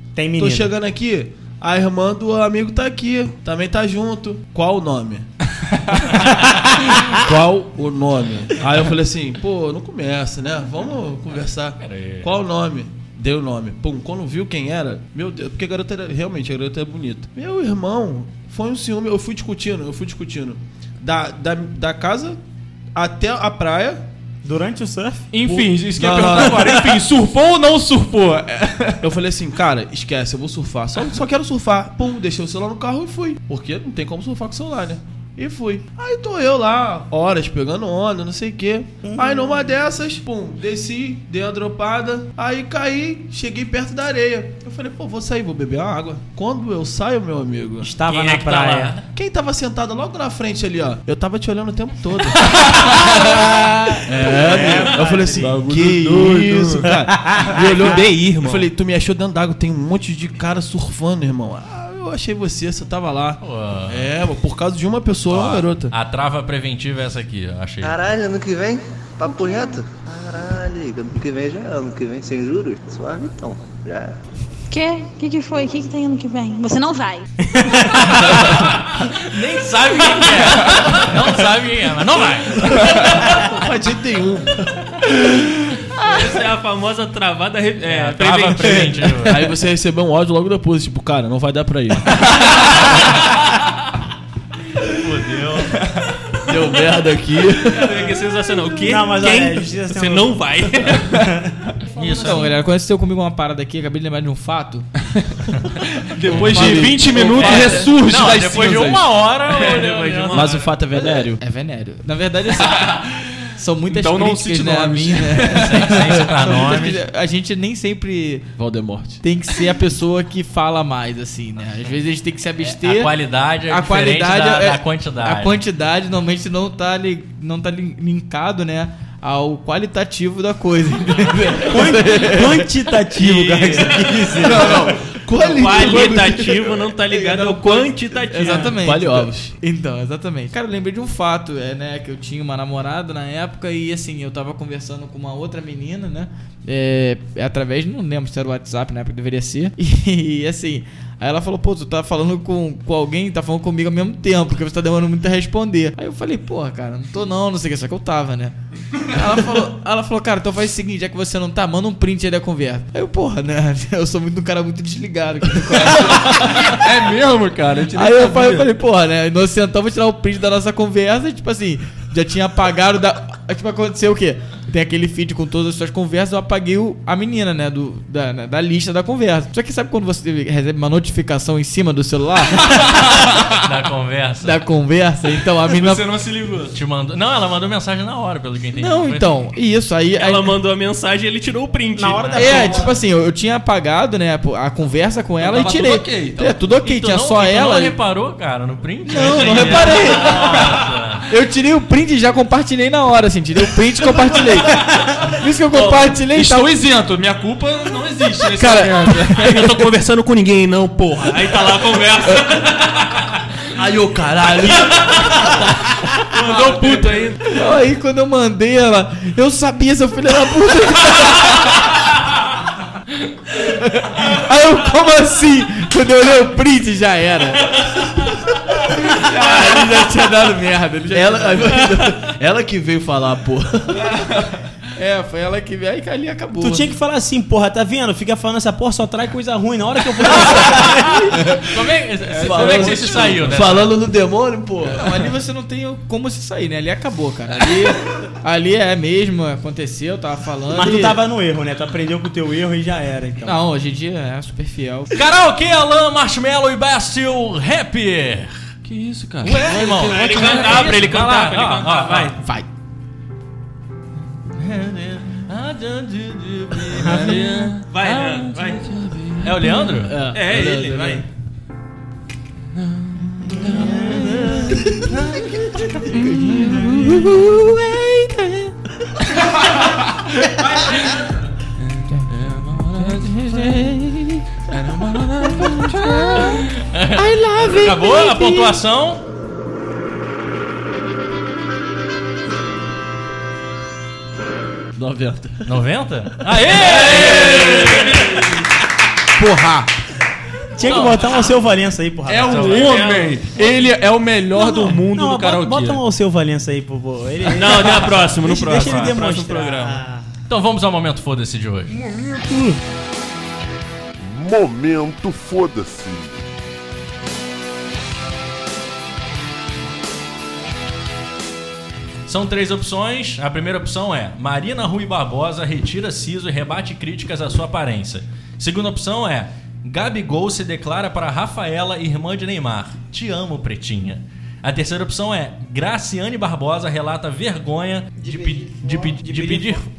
Tem tô menino. chegando aqui. A irmã do amigo tá aqui. Também tá junto. Qual o nome? Qual o nome? Aí eu falei assim, pô, não começa, né? Vamos conversar. Peraí. Qual o nome? Deu o nome. Pum, quando viu quem era, meu Deus, porque a garota era, realmente, a garota é bonita. Meu irmão, foi um ciúme, eu fui discutindo, eu fui discutindo. Da, da, da casa até a praia, Durante o surf? Enfim, isso que eu ia perguntar agora. Enfim, surfou ou não surfou? Eu falei assim, cara, esquece, eu vou surfar. Só, só quero surfar. Pum, deixei o celular no carro e fui. Porque não tem como surfar com o celular, né? E fui. Aí tô eu lá, horas, pegando onda, não sei o quê. Aí numa dessas, pum, desci, dei uma dropada. Aí caí, cheguei perto da areia. Eu falei, pô, vou sair, vou beber uma água. Quando eu saio, meu amigo, Estava Quem na é que tá praia. lá? quem tava sentado logo na frente ali, ó? Eu tava te olhando o tempo todo. é, amigo. eu falei assim, que isso, cara. Me olhou FBI, irmão. Eu falei, tu me achou dentro d'água, tem um monte de cara surfando, irmão. Ah, eu achei você, você tava lá. É, por causa de uma pessoa, uma garota. A trava preventiva é essa aqui, achei. Caralho, ano que vem? Papo reto? Caralho, ano que vem já é ano que vem sem juros? Suave então, já é. Quê? O que, que foi? O que, que tem ano que vem? Você não vai. Nem sabe quem que é. Não sabe quem é, mas não vai. Mas tem um. Essa é a famosa travada re- é, trava preventiva. preventiva. Aí você recebeu um áudio logo depois, tipo, cara, não vai dar pra ir. Fudeu. Deu merda aqui. Cara, que sensacional. O quê? Não, mas Quem? olha, justiça Você sendo- não vai. Isso, Então, galera, aconteceu comigo uma parada aqui, acabei de lembrar de um fato. Depois de Falei. 20 minutos, É, ressurge Não, das depois de cinzas. uma hora. depois de uma Mas o fato é venéreo. É venéreo. Na verdade, assim, são muitas Então não críticas, cite né, a nomes. mim, né? Sem críticas. A gente nem sempre Voldemort. tem que ser a pessoa que fala mais, assim, né? Às vezes a gente tem que se abster. A qualidade é a diferente qualidade da, é- da quantidade. A quantidade normalmente não tá, li, não tá li- linkado, né? Ao qualitativo da coisa. Quantitativo, cara, que você quis dizer. Não, não. Qualitativo não tá ligado ao quantitativo. Exatamente. Vale Então- ovos. Então, exatamente. Cara, eu lembrei de um fato, é, né? Que eu tinha uma namorada na época e assim, eu tava conversando com uma outra menina, né? É, através, não lembro se era o WhatsApp na época, deveria ser. E, assim, aí ela falou, pô, tu tá falando com, com alguém, tá falando comigo ao mesmo tempo, porque você tá demorando muito a responder. Aí eu falei, porra, cara, não tô não, não sei o que, só que eu tava, né? Ela falou, ela falou, cara, então faz o seguinte, já que você não tá, manda um print aí da conversa. Aí eu, porra, né? Eu sou muito um cara muito desligado. É mesmo, cara? Nem Aí eu falei, eu falei, porra, né? Inocentão, vou tirar o print da nossa conversa. Tipo assim, já tinha apagado da. aí, Tipo, aconteceu o quê? tem aquele feed com todas as suas conversas, eu apaguei o- a menina, né? Do, da, né, da lista da conversa. Só que sabe quando você recebe uma notificação em cima do celular Da conversa. da conversa? Então a menina. Você não se ligou. Te mandou... Não, ela mandou mensagem na hora, pelo que eu entendi. Não, foi então, isso aí. aí- Ela mandou a mensagem e ele tirou o print. Na hora da É, tipo assim, eu, eu tinha apagado, né, a, conversa com ela e tava tirei. tudo ok, então. É, tudo ok, E tu tinha não- só e tu ela. não e- reparou, cara, no print? Não, não reparei. Eu tirei o print e já compartilhei na hora, assim, tirei o print e compartilhei. Por isso que eu compartilhei Estou tal. isento, minha culpa não existe nesse Cara, momento. Eu não tô conversando com ninguém, não, porra. Aí tá lá a conversa. Aí, ô caralho. Mandou puto aí. Aí quando eu mandei ela, eu sabia, seu filho da puta. Aí eu, como assim? Quando eu olhei o print, já era. Ah, ele já tinha dado merda. Ele já Ela, ela que veio falar, porra. É, foi ela que veio. Aí que ali acabou. Tu tinha que falar assim, porra, tá vendo? Fica falando essa porra, só traz coisa ruim. Na hora que eu for. Como é, como é que você se saiu, né? Falando no demônio, porra. Não, ali você não tem como se sair, né? Ali acabou, cara. Ali, ali é mesmo, aconteceu, tava falando. Mas tu e- tava no erro, né? Tu aprendeu com o teu erro e já era, então. Não, hoje em dia é super fiel. Karaokê, Alan, Marshmallow e Bastil, rapper. Que isso, cara? Ué, irmão. Pra ele cantar, pra ele Vai cantar, lá, ele ó, cantar. ó, Vai. Vai. Vai, Leandro, vai. É o Leandro? É, ele, vai. Acabou a pontuação? Noventa. 90? Aê! Porra! Tinha que botar um Alceu Valença aí, porra. É um homem. Ele é o melhor do mundo não, do bota- karaokê. Bota um Alceu Valença aí, por favor. Ele, Não, no próximo, no deixa, próximo. Deixa ele demonstrar. Então vamos ao momento foda-se de hoje. Momento foda-se. São três opções. A primeira opção é Marina Rui Barbosa retira siso e rebate críticas à sua aparência. Segunda opção é Gabigol se declara para Rafaela, irmã de Neymar. Te amo, pretinha. A terceira opção é Graciane Barbosa relata vergonha de, pe- de pe- de pedir